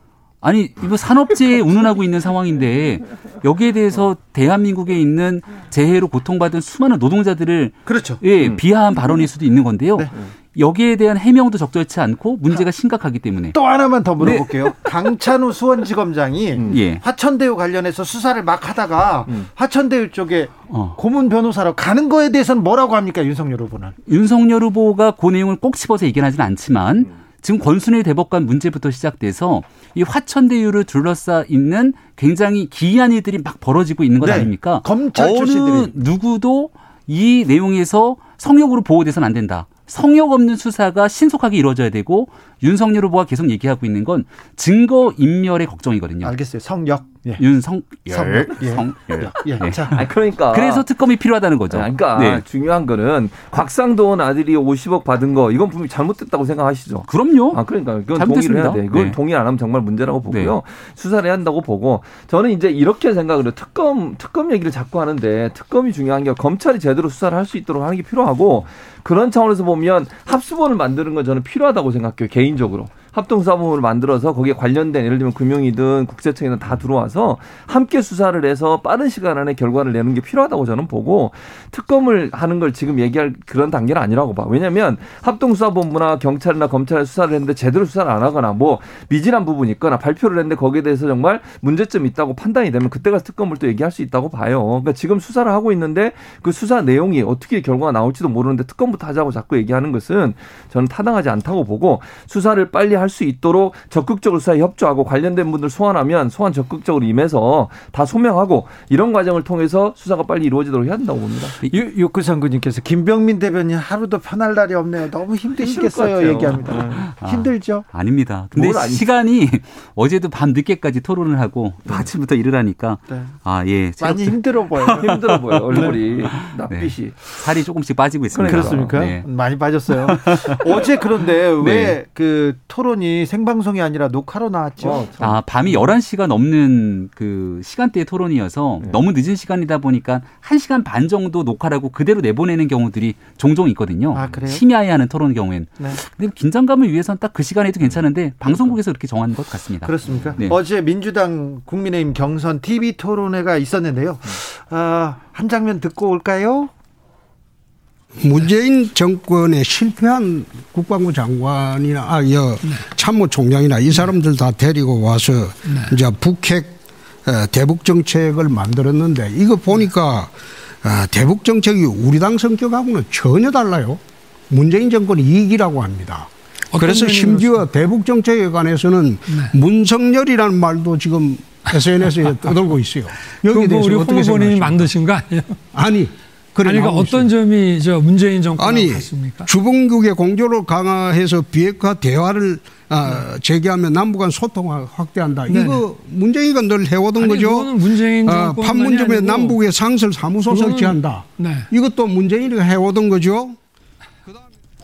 아니 이거 산업재해에 운운하고 있는 상황인데 여기에 대해서 대한민국에 있는 재해로 고통받은 수많은 노동자들을 그렇죠. 예, 비하한 발언일 수도 있는 건데요. 네. 여기에 대한 해명도 적절치 않고 문제가 심각하기 때문에 또 하나만 더 물어볼게요. 강찬우 수원지검장이 예. 화천대유 관련해서 수사를 막 하다가 화천대유 쪽에 어. 고문 변호사로 가는 거에 대해서는 뭐라고 합니까 윤석열 후보는? 윤석열 후보가 그 내용을 꼭 집어서 얘기하지는 않지만 지금 권순일 대법관 문제부터 시작돼서 이 화천대유를 둘러싸 있는 굉장히 기이한 일들이 막 벌어지고 있는 것 네. 아닙니까? 검찰 어느 출신들이. 누구도 이 내용에서 성역으로 보호돼서는 안 된다. 성역 없는 수사가 신속하게 이루어져야 되고 윤석열 후보가 계속 얘기하고 있는 건 증거 인멸의 걱정이거든요. 알겠어요. 성역. 예. 윤성열. 예. 성열. 예. 예. 자, 아 그러니까 그래서 특검이 필요하다는 거죠. 아, 그러니까 네. 중요한 거는 곽상도원 아들이 50억 받은 거 이건 분명히 잘못됐다고 생각하시죠. 그럼요. 아 그러니까 그건. 동의를 해야 돼. 그건 네. 동의 안 하면 정말 문제라고 보고요. 네. 수사를 해야 한다고 보고 저는 이제 이렇게 생각을 해요. 특검 특검 얘기를 자꾸 하는데 특검이 중요한 게 검찰이 제대로 수사를 할 수 있도록 하는 게 필요하고 그런 차원에서 보면 합수본을 만드는 건 저는 필요하다고 생각해요. 개인적으로. 합동사본을 만들어서 거기에 관련된 예를 들면 금융이든 국세청이든 다 들어와서 함께 수사를 해서 빠른 시간 안에 결과를 내는 게 필요하다고 저는 보고 특검을 하는 걸 지금 얘기할 그런 단계는 아니라고 봐. 왜냐하면 합동수사본부나 경찰이나 검찰이 수사를 했는데 제대로 수사를 안 하거나 뭐 미진한 부분이 있거나 발표를 했는데 거기에 대해서 정말 문제점이 있다고 판단이 되면 그때 가서 특검을 또 얘기할 수 있다고 봐요. 그러니까 지금 수사를 하고 있는데 그 수사 내용이 어떻게 결과가 나올지도 모르는데 특검부터 하자고 자꾸 얘기하는 것은 저는 타당하지 않다고 보고 수사를 빨리 할수 있도록 적극적으로 수사에 협조하고 관련된 분들 소환하면 소환 적극적으로 임해서 다 소명하고 이런 과정을 통해서 수사가 빨리 이루어지도록 해야 된다고 봅니다. 유- 육구상구님께서 김병민 대변인 하루 도 편할 날이 없네요. 너무 힘드시겠어요. 얘기합니다. 아. 힘들죠. 아닙니다. 근데 시간이 어제도 밤 늦게까지 토론을 하고 또 아침부터 일을 하니까 네. 아 예. 많이 힘들어 보여요. 힘들어 보여 얼굴이 낯빛이. 살이 조금씩 빠지고 있습니다. 그렇습니까? 네. 많이 빠졌어요. 어제 그런데 왜 네. 그 토론 이 생방송이 아니라 녹화로 나왔죠? 어, 참. 아, 밤이 11시가 넘는 그 시간대의 토론이어서 네. 너무 늦은 시간이다 보니까 1시간 반 정도 녹화라고 그대로 내보내는 경우들이 종종 있거든요. 아, 그래요? 심야에 하는 토론 경우엔. 네. 근데 긴장감을 위해서는 딱 그 시간에도 괜찮은데 방송국에서 그렇게 정한 것 같습니다. 그렇습니까? 네. 어제 민주당 국민의힘 경선 TV 토론회가 있었는데요. 아, 한 장면 듣고 올까요? 문재인 정권에 실패한 국방부 장관이나 아, 여 참모총장이나 이 사람들 다 데리고 와서 이제 북핵 어, 대북 정책을 만들었는데 이거 보니까 아, 대북 정책이 우리 당 성격하고는 전혀 달라요. 문재인 정권 이익이라고 합니다. 그래서 심지어 대북 정책에 관해서는 문성열이라는 말도 지금 SNS에 떠돌고 있어요. 여기에 그거 대해서 우리 생각하십니까? 만드신 거 아니에요? 아니 그러니까 어떤. 점이 저 문재인 정권과 아니 같습니까? 주범국의 공조를 강화해서 비핵화 대화를 아, 제기하면 남북 간 소통 확대한다. 네네. 이거 문재인이가 늘 해오던 아니, 거죠. 문재인 아, 판문점에 아니고 남북의 상설 사무소 그거는- 설치한다. 네. 이것도 문재인이가 해오던 거죠.